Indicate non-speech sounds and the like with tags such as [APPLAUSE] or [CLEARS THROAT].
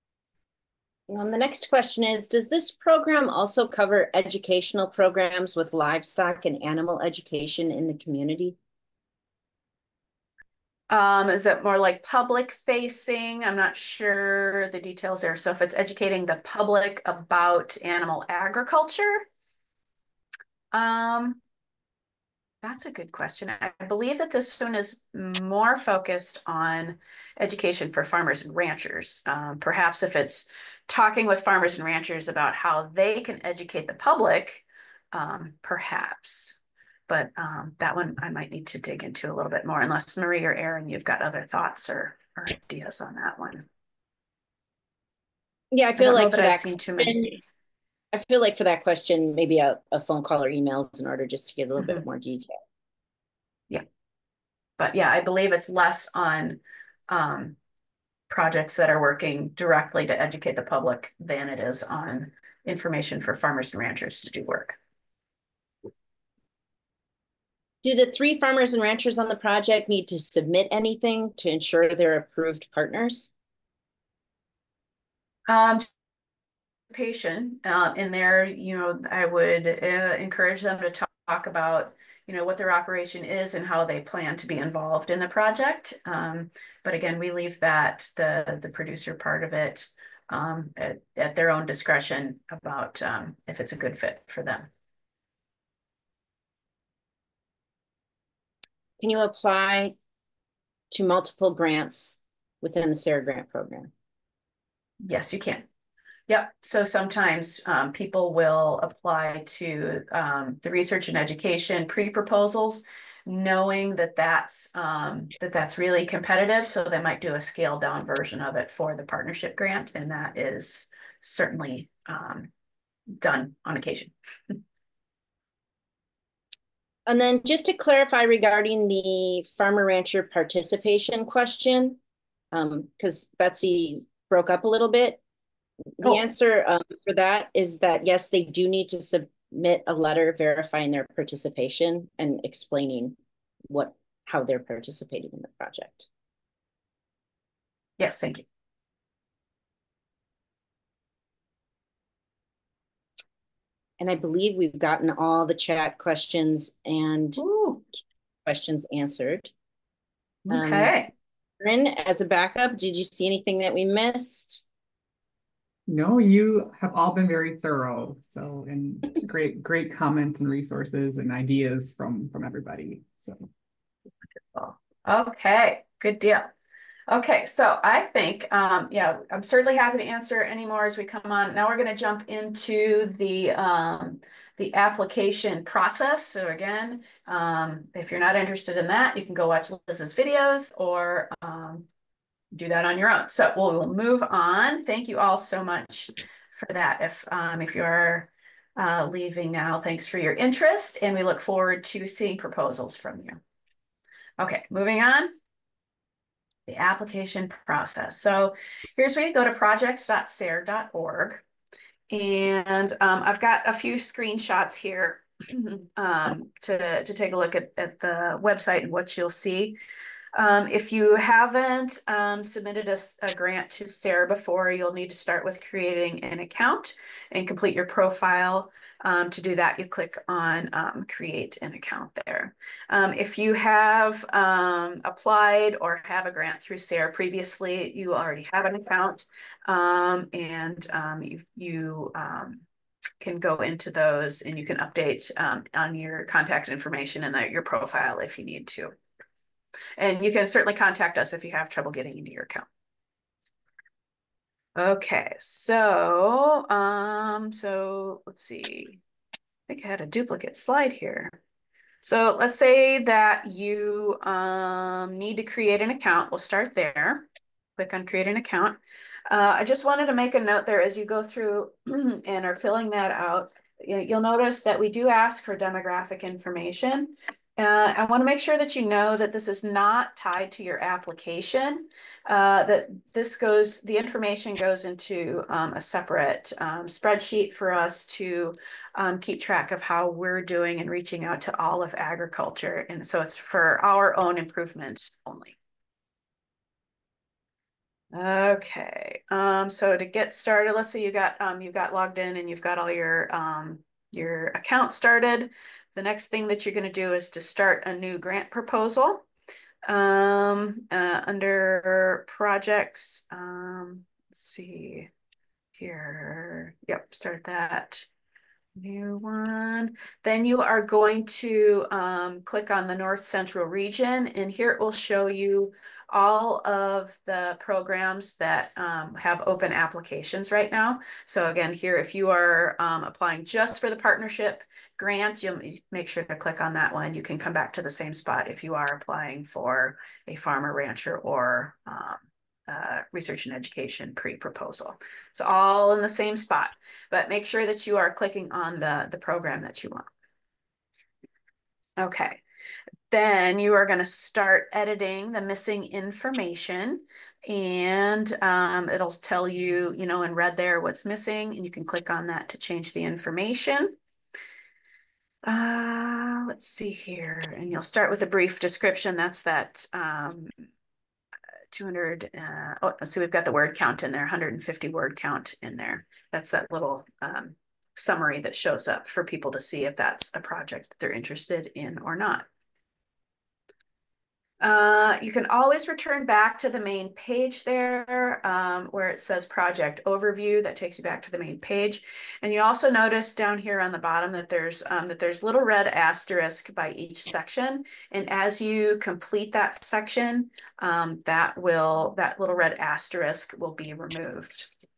And the next question is, does this program also cover educational programs with livestock and animal education in the community? Um, is it more like public facing? I'm not sure the details there. So if it's educating the public about animal agriculture, um, that's a good question. I believe that this one is more focused on education for farmers and ranchers. Um, perhaps if it's talking with farmers and ranchers about how they can educate the public, um, perhaps. But um, that one I might need to dig into a little bit more, unless Marie or Aaron, you've got other thoughts or, or ideas on that one. Yeah, I feel I like for that, I've seen too many. I feel like for that question, maybe a, a phone call or emails in order just to get a little mm -hmm. bit mm-hmm. more detail. Yeah. But yeah, I believe it's less on um, projects that are working directly to educate the public than it is on information for farmers and ranchers to do work. Do the three farmers and ranchers on the project need to submit anything to ensure they're approved partners? Um, patient uh, in there, you know, I would uh, encourage them to talk, talk, about, you know, what their operation is and how they plan to be involved in the project. Um, but again, we leave that the the producer part of it um, at, at their own discretion about um, if it's a good fit for them. Can you apply to multiple grants within the SARE grant program? Yes, you can. Yep. So sometimes um, people will apply to um, the research and education pre-proposals, knowing that that's um, that that's really competitive. So they might do a scaled down version of it for the partnership grant, and that is certainly um, done on occasion. And then just to clarify regarding the farmer rancher participation question, because um, Betsy broke up a little bit. The oh. answer um, for that is that yes, they do need to submit a letter verifying their participation and explaining what how they're participating in the project. Yes, thank you. And I believe we've gotten all the chat questions and Ooh. questions answered. Um, okay. Um, as a backup, did you see anything that we missed? No, you have all been very thorough. So, and great, great comments and resources and ideas from from everybody. So, okay, good deal. Okay, so I think, um, yeah, I'm certainly happy to answer any more as we come on. Now we're going to jump into the um, the application process. So again, um, if you're not interested in that, you can go watch Liz's videos or um, do that on your own. So we'll, move on. Thank you all so much for that. If um, if you're uh, leaving now, thanks for your interest, and we look forward to seeing proposals from you. Okay, moving on the application process. So here's where you go to projects.sare.org. And um, I've got a few screenshots here [CLEARS THROAT] um, to, to take a look at, at the website and what you'll see. Um, if you haven't um, submitted a, a, grant to SARE before, you'll need to start with creating an account and complete your profile. Um, to do that, you click on um, create an account there. Um, if you have um, applied or have a grant through SARE previously, you already have an account and you, you can go into those and you can update on your contact information and the, your profile if you need to. And you can certainly contact us if you have trouble getting into your account. Okay, so, um, so let's see. I think I had a duplicate slide here. So let's say that you um, need to create an account. We'll start there. Click on create an account. Uh, I just wanted to make a note there as you go through [CLEARS THROAT] and are filling that out. You'll notice that we do ask for demographic information. Uh, I want to make sure that you know that this is not tied to your application, uh, that this goes, the information goes into um, a separate um, spreadsheet for us to um, keep track of how we're doing and reaching out to all of agriculture. And so it's for our own improvement only. Okay, um, so to get started, let's say you got um you got logged in and you've got all your um your account started. The next thing that you're going to do is to start a new grant proposal. Um, uh, under projects, um, let's see here. Yep, start that. New one. Then you are going to um, click on the North Central region and here it will show you all of the programs that um, have open applications right now. So again, here, if you are um, applying just for the partnership grant, you'll make sure to click on that one. You can come back to the same spot if you are applying for a farmer rancher or um, uh, research and education pre-proposal. It's all in the same spot, but make sure that you are clicking on the, the program that you want. Okay, then you are going to start editing the missing information and um, it'll tell you, you know, in red there what's missing and you can click on that to change the information. Uh, let's see here. And you'll start with a brief description. That's that um, 200, uh, oh, so we've got the word count in there, 150 word count in there. That's that little um, summary that shows up for people to see if that's a project that they're interested in or not. Uh, you can always return back to the main page there um, where it says project overview that takes you back to the main page. And you also notice down here on the bottom that there's um, that there's little red asterisk by each section. And as you complete that section, um, that will that little red asterisk will be removed.